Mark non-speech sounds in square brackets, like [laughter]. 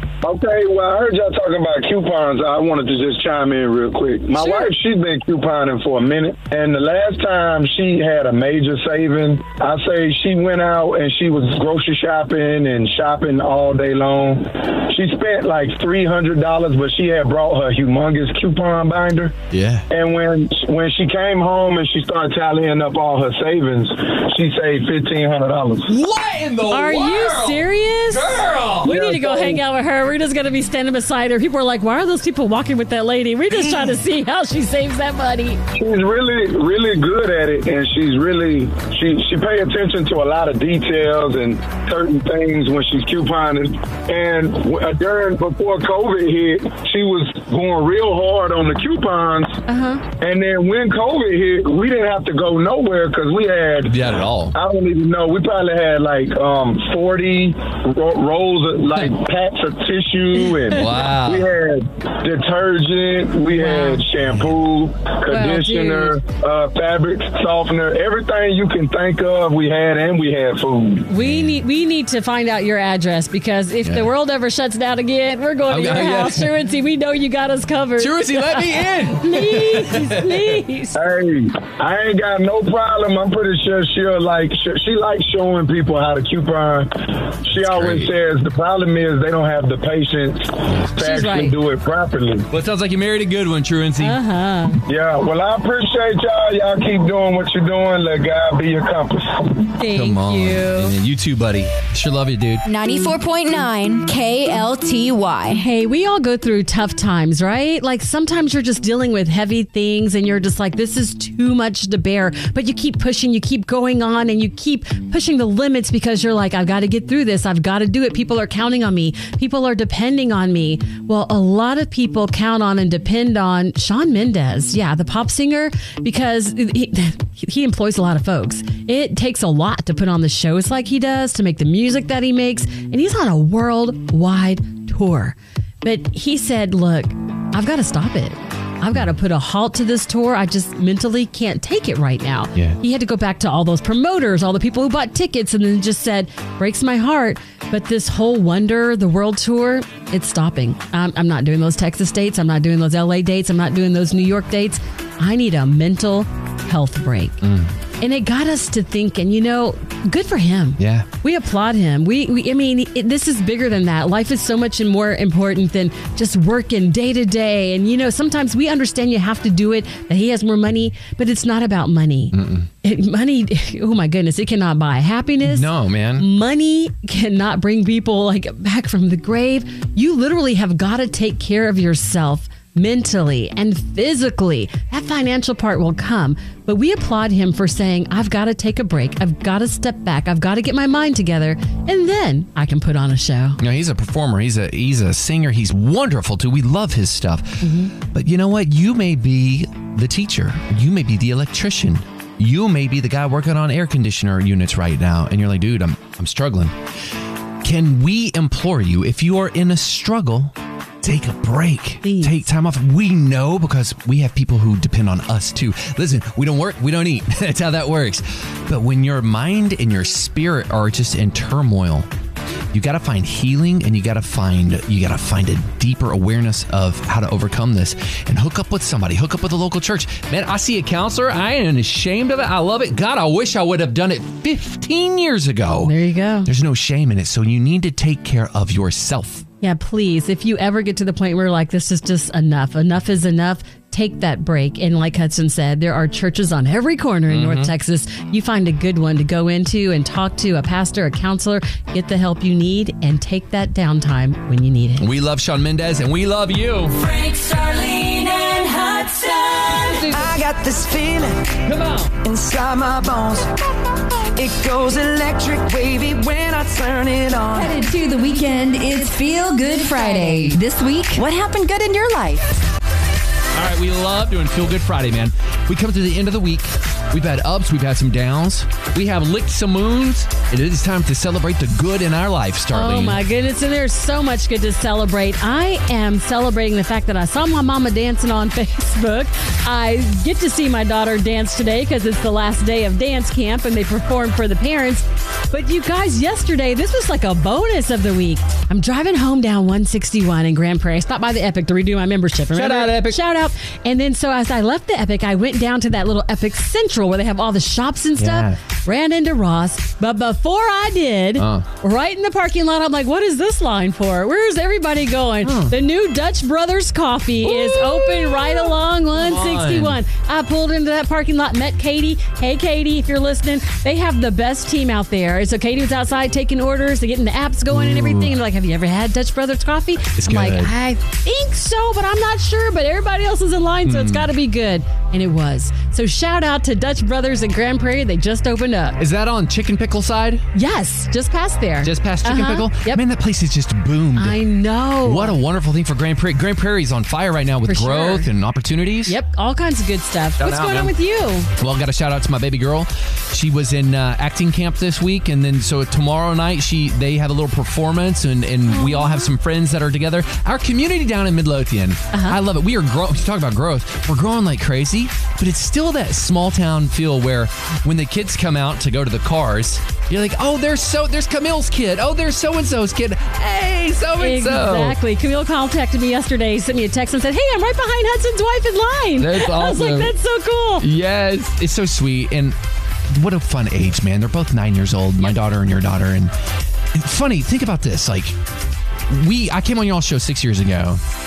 Okay, well, I heard y'all talking about coupons. I wanted to just chime in real quick. My wife, she's been couponing for a minute, and the last time she had a major saving, I say she went out and she was grocery shopping and shopping all day long. She spent like three hundred dollars, but she had brought her humongous coupon binder. Yeah. And when when she came home and she started tallying up all her savings, she saved fifteen hundred dollars. What in the Are you serious? Girl! We need to go hang out with her. We're just going to be standing beside her. People are like, why are those people walking with that lady? We're just trying to see how she saves that money. She's really, really good at it, and she's really she she pay attention to a lot of details and certain things when she's couponing. And w- uh, during before COVID hit, she was going real hard on the coupons. And then when COVID hit, we didn't have to go nowhere because we had Yeah, at all. I don't even know. We probably had like um, uh, 40 ro- rolls of [laughs] like packs of tissue, and Wow. we had detergent, we had shampoo, conditioner, uh, fabric softener, everything you can think of. We had, and we had food. We need we need to find out your address because if Yeah. the world ever shuts down again, we're going to Okay, your yeah. house. Truancy, we know you got us covered. [laughs] Truancy, let me in. please, please. Hey, I ain't got no problem. I'm pretty sure she'll like. She, she likes showing people how to coupon. She always great. says the problem is they don't have the patience to actually right. do it properly. Well, it sounds like you married a good one, Truancy. Uh-huh. Yeah, well, I appreciate y'all. Y'all keep doing what you're doing. Let God be your compass. Thank Come on. you. And you too, buddy. Sure love you, dude. 94.9 KLTY. Hey, we all go through tough times, right? Like sometimes you're just dealing with heavy things and you're just like, this is too much to bear. But you keep pushing, you keep going on, and you keep pushing the limits because you're like, I've got to get through this. I've got to do it. People are counting on me. People are depending on me. Well, a lot of people count on and depend on Sean Mendez. Yeah, the pop singer, because he, he employs a lot of folks. It takes a lot to put on the shows like he does, to make the music that he makes. And he's on a worldwide tour. But he said, Look, I've got to stop it. I've got to put a halt to this tour. I just mentally can't take it right now. Yeah. He had to go back to all those promoters, all the people who bought tickets, and then just said, breaks my heart. But this whole Wonder, the world tour, it's stopping. I'm, I'm not doing those Texas dates. I'm not doing those LA dates. I'm not doing those New York dates. I need a mental health break. Mm. And it got us to thinking, you know, good for him. Yeah. We applaud him. We, we I mean, it, this is bigger than that. Life is so much and more important than just working day to day. And you know, sometimes we understand you have to do it. That he has more money, but it's not about money. It, money, [laughs] oh my goodness, it cannot buy happiness. No, man. Money cannot bring people like back from the grave. You literally have got to take care of yourself mentally and physically. That financial part will come. But we applaud him for saying, I've got to take a break. I've got to step back. I've got to get my mind together. And then I can put on a show. You know, he's a performer. He's a he's a singer. He's wonderful too. We love his stuff. But you know what? You may be the teacher. You may be the electrician. You may be the guy working on air conditioner units right now, and you're like, dude, I'm I'm struggling. Can we implore you if you are in a struggle? Take a break. Please. Take time off. We know because we have people who depend on us too. Listen, we don't work, we don't eat. [laughs] That's how that works. But when your mind and your spirit are just in turmoil, you got to find healing and you got to find you got to find a deeper awareness of how to overcome this and hook up with somebody hook up with a local church man i see a counselor i ain't ashamed of it i love it god i wish i would have done it 15 years ago There you go. there's no shame in it so you need to take care of yourself Yeah, please. If you ever get to the point where like this is just enough, enough is enough, take that break. And like Hudson said, there are churches on every corner in North Texas. You find a good one to go into and talk to a pastor, a counselor, get the help you need, and take that downtime when you need it. we love sean mendez and we love you Frank, Charlene, and Hudson. I got this feeling inside my bones. It goes electric wavy when I turn it on. Headed to the weekend, it's Feel Good Friday. This week, what happened good in your life? All right, we love doing Feel Good Friday, man. We come to the end of the week. We've had ups, we've had some downs, we have licked some moons, and it is time to celebrate the good in our life, Starling. Oh my goodness, and there's so much good to celebrate. I am celebrating the fact that I saw my mama dancing on [laughs] Facebook. I get to see my daughter dance today because it's the last day of dance camp and they perform for the parents. But you guys, yesterday, this was like a bonus of the week. I'm driving home down 161 in Grand Prairie. I stopped by the Epic to redo my membership. Remember? out, Epic. Shout out. And then so as I left the Epic, I went down to that little Epic Central where they have all the shops and stuff. Ran into Ross. But before I did, right in the parking lot, I'm like, what is this line for? Where's everybody going? The new Dutch Brothers Coffee is open right along 161. I pulled into that parking lot, met Katie. Hey, Katie, if you're listening, they have the best team out there. And so Katie was outside taking orders, they're getting the apps going and everything. And they're like, have you ever had Dutch Brothers Coffee? It's I'm like, good. I think so, but I'm not sure. But everybody else is in line, so it's Hmm. got to be good. And it was. So shout out to Dutch Brothers in Grand Prairie. They just opened up. Is that on Chicken Pickle side? Yes, just past there. Just past Chicken Uh-huh. Pickle? Yep. Man, that place has just boomed. I know. what a wonderful thing for Grand Prairie. Grand Prairie's on fire right now with For sure. growth and opportunities. Yep, all kinds of good stuff. Shout What's out, going man. on with you? Well, got a shout out to my baby girl. She was in uh, acting camp this week, and then so tomorrow night she they have a little performance, and and we all have some friends that are together. Our community down in Midlothian, I love it. We are growing. Talk about growth. We're growing like crazy, but it's still that small town feel where when the kids come out to go to the cars, you're like, oh, there's so there's Camille's kid. Oh, there's so and so's kid. Hey, so and so. Exactly. Camille contacted me yesterday, sent me a text and said, Hey, I'm right behind Hudson's wife in line. That's I was like, awesome. That's so cool. Yes, it's so sweet and what a fun age, man. They're both nine years old, my daughter and your daughter. And, and funny, think about this: like we I came on y'all show six years ago.